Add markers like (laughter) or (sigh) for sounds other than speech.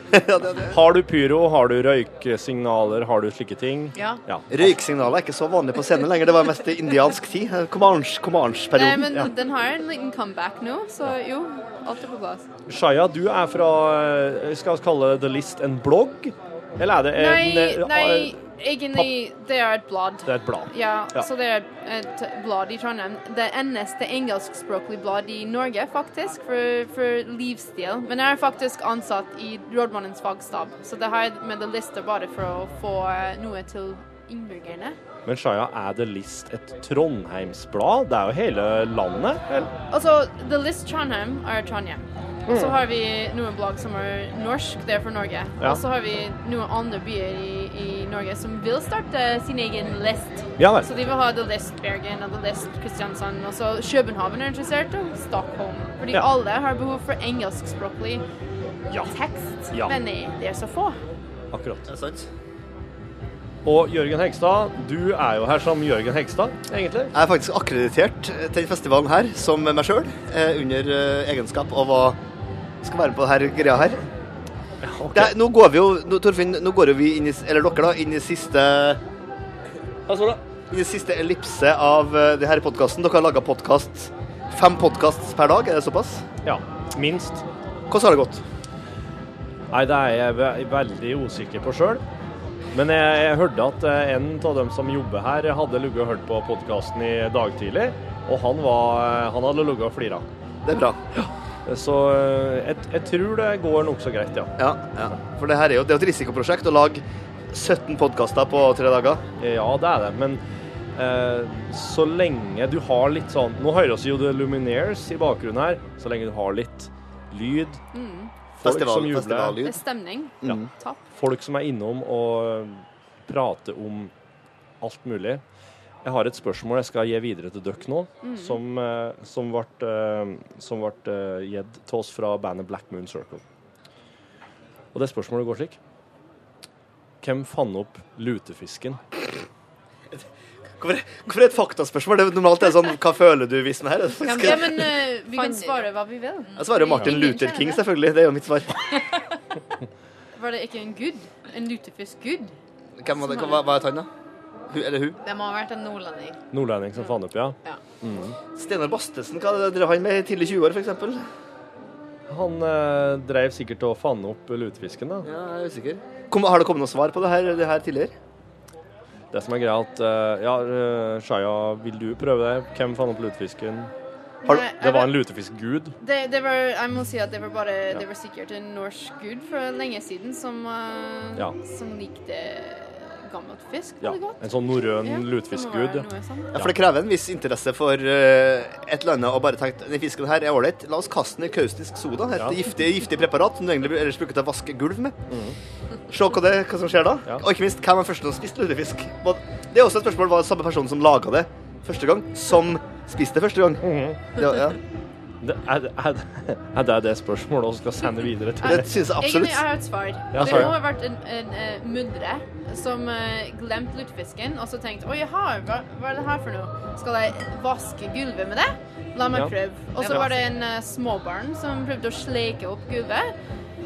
Ja, det, det. Har du pyro, har du røyksignaler, har du slike ting? Ja. ja. Røyksignalet er ikke så vanlig på scenen lenger. Det var mest i indiansk tid. Eh, Nei, Comanche-perioden. Eh, men den har en liten comeback nå, så jo, alt er på plass. Shaya, du er fra eh, skal vi kalle The List en blogg? Eller er det en Nei, eh, nei, egentlig det er et blad. Det er et blad. Ja, Ja. så det er et blad i Trondheim. Det eneste engelskspråklige blad i Norge, faktisk, for, for livsstil. Men jeg er faktisk ansatt i rådmannens fagstab, så det har jeg med det lista bare for å få eh, noe til innbyggerne. Men Shaya, er The List et Trondheimsblad? Det er jo hele landet? Eller? Altså, The List Trondheim er Trondheim. Og så har vi noen blogg som er norsk, det er for Norge. Mm. Og Ja. så har vi noen andre byer i, i Norge som vil starte sin egen list. Ja vel. Så de vil ha The List Bergen og The List Kristiansand. Og så København er interessert, og Stockholm. Fordi Ja. alle har behov for engelskspråklig Ja, tekst, Ja. men eh, det er så få. akkurat. Er det sant? Og Jørgen Hegstad, du er jo her som Jørgen Hegstad, egentlig. Jeg er faktisk akkreditert til denne festivalen her som meg sjøl, under eh, egenskap av å skal være med på denne greia her. Det, er- nå går vi jo, nå, Torfinn, nå går jo vi inn i, s- eller dere da, inn i siste Inn i siste ellipse av uh, det her podkasten. Dere har laga podkast Fem podkast per dag, er det såpass? Ja, minst. Hvordan har det gått? Nei, det er jeg ve veldig usikker på sjøl. Men jeg, jeg hørte at eh, en av dem som jobber her, hadde ligget og hørt på podkasten i dag tidlig. Og han, var, eh, han hadde ligget og flira. Det er bra. Så eh, jeg, jeg tror det går nokså greit, ja. Ja, ja. For det her er jo det er jo et risikoprosjekt å lage 17 podkaster på tre dager. Ja, det er det. Men eh, så lenge du har litt sånn Nå høres jo The Lumineers i bakgrunnen her. Så lenge du har litt lyd, folk Festival, som jubler, Det festivallyd. er stemning. Ja. Mm. Topp. folk som er innom og eh, prater om alt mulig. Jeg har et spørsmål jeg skal gi videre til dere nå, som, eh, som ble, eh, som ble eh, gitt til oss fra bandet Black Moon Circle. Og det spørsmålet går slik. Hvem fant opp lutefisken? Hvorfor, hvorfor er det et faktaspørsmål? Det er normalt det er sånn Hva føler du hvis den her? Ja, Jeg men eh, vi kan Fant- svare hva vi vil. svarer jo Martin Ingen Luther kjenner King, det. selvfølgelig. Det er jo mitt svar. Var det ikke en gud? En lutefisk gud? Hvem var det? Hva, hva het han, da? Hun, eller hun? Det må ha vært en nordlending. Nordlending som faen opp, ja. Steinar Bastesen, hva drev han med i tidlig 20 år, f.eks.? Han eh, dreiv sikkert og fanne opp lutefisken, da. Ja, jeg er usikker. Kom, har det kommet noe svar på det her, det her tidligere? Det som er greia, at eh, Ja, eh, Shaya, vil du prøve det? Hvem fant opp lutefisken? Har du- Nei, jeg Det var vet- en lutefiskgud. det, det var, jeg må si at det var bare Ja. Det var sikkert en norsk gud for lenge siden som, eh, Ja. som likte gammelt fisk Ja, veldig godt. en sånn norrøn Ja, det må lutefiskgud. være noe sånt. Ja, for det krever en viss interesse for eh, et eller annet å bare tenke den fisken her er ålreit, la oss kaste den i kaustisk soda. Et Ja. giftig, giftig preparat som du egentlig ellers bruker til å vaske gulv med. Se hva, det, hva som skjer da. Mm. Ja. Og ikke minst, hvem var første som spiste lutefisk? Var- Det er også et spørsmål var det samme person som laga det første gang, som spiste det første gang. Mm. ja, ja. Det, er, er, er det det spørsmålet vi skal sende videre til? (laughs) Det syns jeg Egentlig, jeg absolutt. har et svar. Ja, det svar, må ha ja. vært en, en eh, mudre som eh, glemte lutefisken og så tenkte Å, jaha, hva, hva er det her for noe? Skal jeg vaske gulvet med det? La meg Ja. prøve. Og Det så var var det en eh, småbarn som prøvde å sleike opp gulvet.